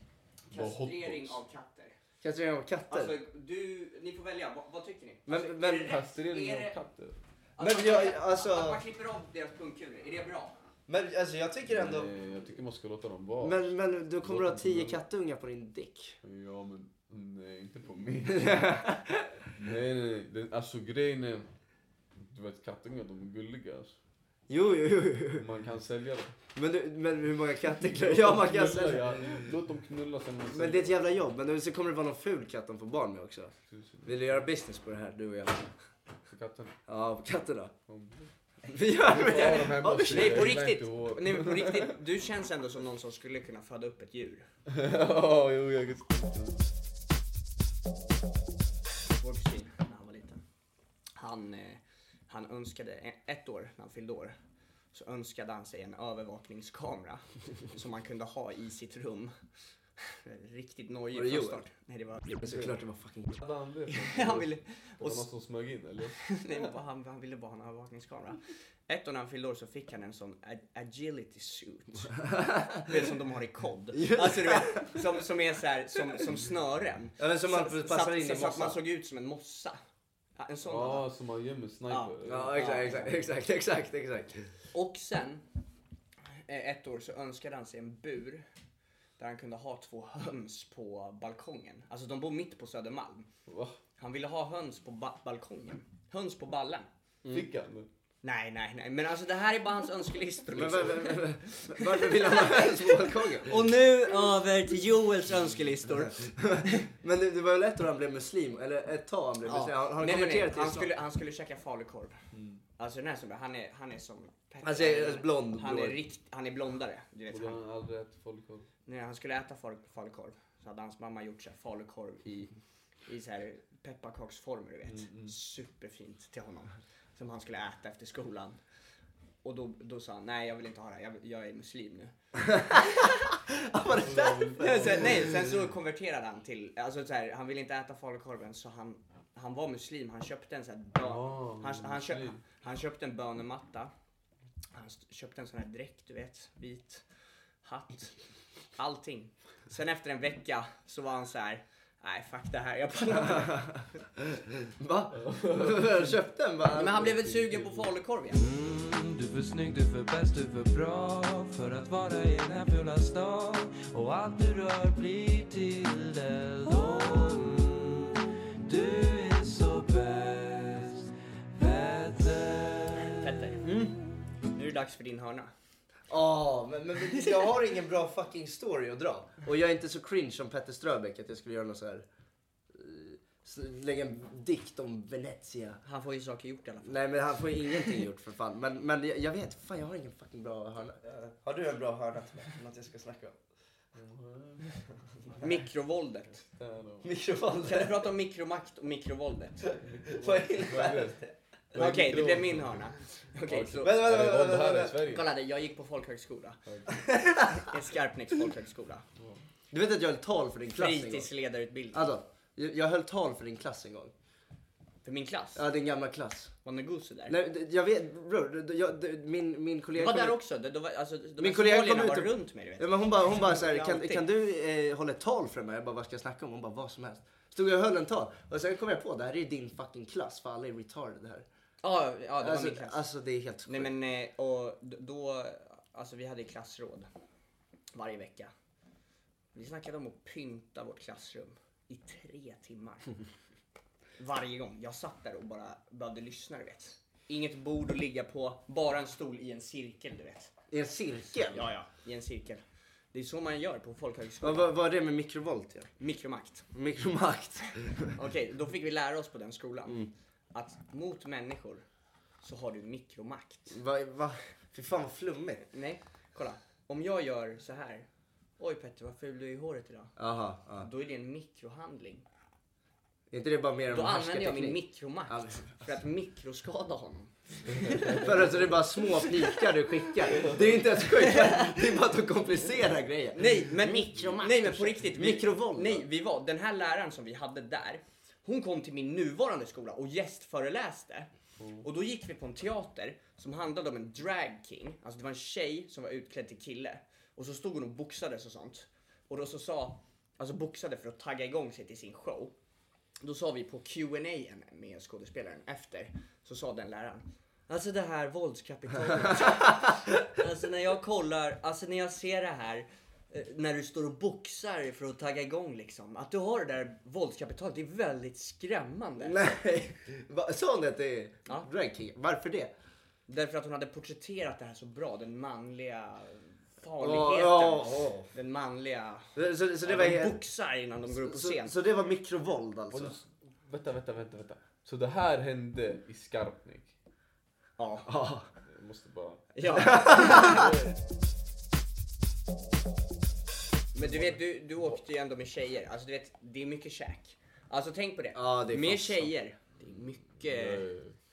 Bara hotdogs. kastrering av katter. Kastrering av katter? Alltså, du, ni får välja. Vad, vad tycker ni? Men- alltså, men- är det- Kastrering är av det- katter. Alltså, Men jag- alltså- Att man klipper av deras pungkulor, är det bra? men alltså jag tycker ändå... Nej, Eh, jag tycker man ska låta dem vara. Men, men du kommer att ha tio kattungar på din dick. Ja men nej inte på mig. nej nej nej, Den- alltså grejen är. Du vet kattungar de är gulliga alltså. Jo, jo, jo, jo. Man kan sälja dem. Men, du, men hur många katter klarar Ja, man kan Knulla, sälja. ja. Låt dem knulla sen man Men säljer det är ett jävla jobb. Men så kommer det vara någon ful katt de får barn med också. Tusen Vill du göra business på det här, du och jag? för katten. Ja, på katterna. Vi gör Ja, det! de här Ja, måste- Nej på jag gillar riktigt, inte hår. nej, men på riktigt, du känns ändå som någon som skulle kunna föda upp ett djur. Ja, jo jag Vår kusin, när han var liten. Han, eh, han önskade, e- ett år när han fyllde år, så önskade han sig en övervakningskamera som man kunde ha i sitt rum. Riktigt Var det nojig från Joel? start. Nej det var... Men såklart det var fucking... Hade han det? Han ville, Det var någon som smög in eller? nej, men han, han ville bara ha en övervakningskamera. Ett år när han fyllde år så fick han en sån ag- agility suit. Du vet, som de har i kod. Alltså, du vet, som, som är så här, som, som snören. Ja, men som man Så- passar så, in i så, så att mossan. man såg ut som en mossa. Ja, en sån hade han. Ja, som man gömmer sniper. Ja, exakt, exakt, exakt, exakt, exakt. Och sen, eh, ett år, så önskade han sig en bur där han kunde ha två höns på balkongen. Alltså de bor mitt på Södermalm. Va? Han ville ha höns på ba- balkongen. Höns på ballen. Mm. Fick han? Nej, nej, nej. Men alltså det här är bara hans önskelistor Men liksom. var- var- var- varför vill han ha höns på balkongen? Och nu över till Joels önskelistor. Men det, det var väl ett år han blev muslim, eller ett tag han blev Ja. muslim. Har han Nej, nej, nej. konverterat till islam? han, Mm. skulle, han skulle käka falukorv. Alltså den här snubben, han är, han är som... Petter. Alltså, jag är blond, Han är, blå. rikt, han är blondare. Du vet, Borde han, han aldrig ätit falukorv? när han skulle äta fal- falukorv så hade hans mamma gjort så här falukorv i, i så här pepparkaksformer, du vet. Superfint till honom. Som han skulle äta efter skolan. Och då, då sa han, nej jag vill inte ha det här, jag, jag är muslim nu. nej, sen, nej, sen så konverterade han till, alltså så här, han ville inte äta falukorven så han, han var muslim, han köpte en sån här bön, Ah, han, han, köp, muslim. han köpte en bönematta. Han st- köpte en sån här dräkt, du vet, vit hatt, allting. Sen efter en vecka så var han så här, nej fuck det här, jag pallar inte. Va? Han Köpte en bara? Men han blev väl sugen på falukorv igen. Mm, Du är för snygg, du är för bäst, du är för bra för att vara i den här fula stan och allt du rör blir till det mm, Du är så bäst, Petter Petter, nu är det dags för din hörna. Ja, men, men jag har ingen bra fucking story att dra. Och jag är inte så cringe som Petter Ströbeck att jag skulle göra något så här... eh, s- Lägga en dikt om Venezia. Han får ju saker gjort i alla fall. Nej men han får ju ingenting gjort för fan. Men, men jag, jag vet, fan jag har ingen fucking bra hörna. Eh, Har du en bra hörna till mig? Något jag ska snacka om? Mikrovåldet. Kan vi Mikrovåldet? prata om mikromakt och mikrovåldet? Vad innebär det? Okej, det blev min hörna. Okej, så... Vänta, vänta, Är vänta, det våld vänta, här i vänta. Sverige? Kolla, det, jag gick på folkhögskola. En Skarpnäcks folkhögskola. Du vet att jag höll tal för din klass en gång? Fritidsledarutbildning. Alltså, jag jag höll tal för din klass en gång. För min klass? Ja, din gamla klass. Var Ngozi där? Nej, d- jag vet, bror, d- jag, d- min, min jag kollega... var kom där ut- också. Det, det var, alltså, de Min Min kollega kollega kom ut var och- runt mig, du vet. Ja, men hon bara, hon bara så här, Ja, kan, alltid. kan du eh, hålla ett tal för mig? Jag bara, vad ska jag snacka om? Hon bara, vad som helst. Stod jag och höll en tal. Och sen kom jag på, det här är ju din fucking klass för alla är retarded här. Ja, ja, det var Alltså, min klass. alltså det är helt Nej sjukt. men, eh, och d- då, alltså vi hade klassråd varje vecka. Vi snackade om att pynta vårt klassrum i tre timmar. Varje gång. Jag satt där och bara behövde lyssna, du vet. Inget bord att ligga på, bara en stol i en cirkel, du vet. I en cirkel? Ja, ja, i en cirkel. Det är så man gör på Vad, folkhögskolan. vad, vad är det med mikrovolt? Ja? Mikromakt. Mikromakt? Okej, då fick vi lära oss på den skolan Mm. att mot människor så har du mikromakt. va, va? Fy fan vad flummigt. Nej, kolla. Om jag gör så här. Oj Petter, vad ful du är i håret idag. Jaha, ja. Då är det en mikrohandling. Är inte det bara mer Då om använder jag min härskarteknik? Ja. mikromakt för att mikroskada honom. För att det är bara små pikar du skickar. Det är inte ens sjukt. Det är bara att du komplicerar grejen. Nej, men, Mikromakt. nej, men på riktigt. Vi, Mikrovolt. Nej, vi var, den här läraren som vi hade där, hon kom till min nuvarande skola och gästföreläste. Och då gick vi på en teater som handlade om en drag king. Alltså det var en tjej som var utklädd till kille. Och så stod hon och boxades och sånt. Och då så sa, alltså boxade för att tagga igång sig till sin show. Då sa vi på Q&A med skådespelaren efter, så sa den läraren Alltså det här våldskapitalet. alltså när jag kollar, alltså när jag ser det här, eh, när du står och boxar för att tagga igång liksom. Att du har det där våldskapitalet, det är väldigt skrämmande. Nej. Va- Sa hon det till Ja. dragking? Varför det? Därför att hon hade porträtterat det här så bra, den manliga farligheten. Ja, ja, Den manliga... ja. Så, så det Ja, var de helt... boxar innan de går upp på Så, scen. så det var mikrovåld Har alltså? du- Vänta, vänta, vänta, vänta. Så det här hände i Skarpnäck? Ja. Ja. Jag måste bara... Ja. Men du vet, du, du åkte ju ändå med tjejer. Alltså du vet, det är mycket käk. Alltså tänk på det. Ja, det är fan med sant. tjejer. Det är mycket... Eh,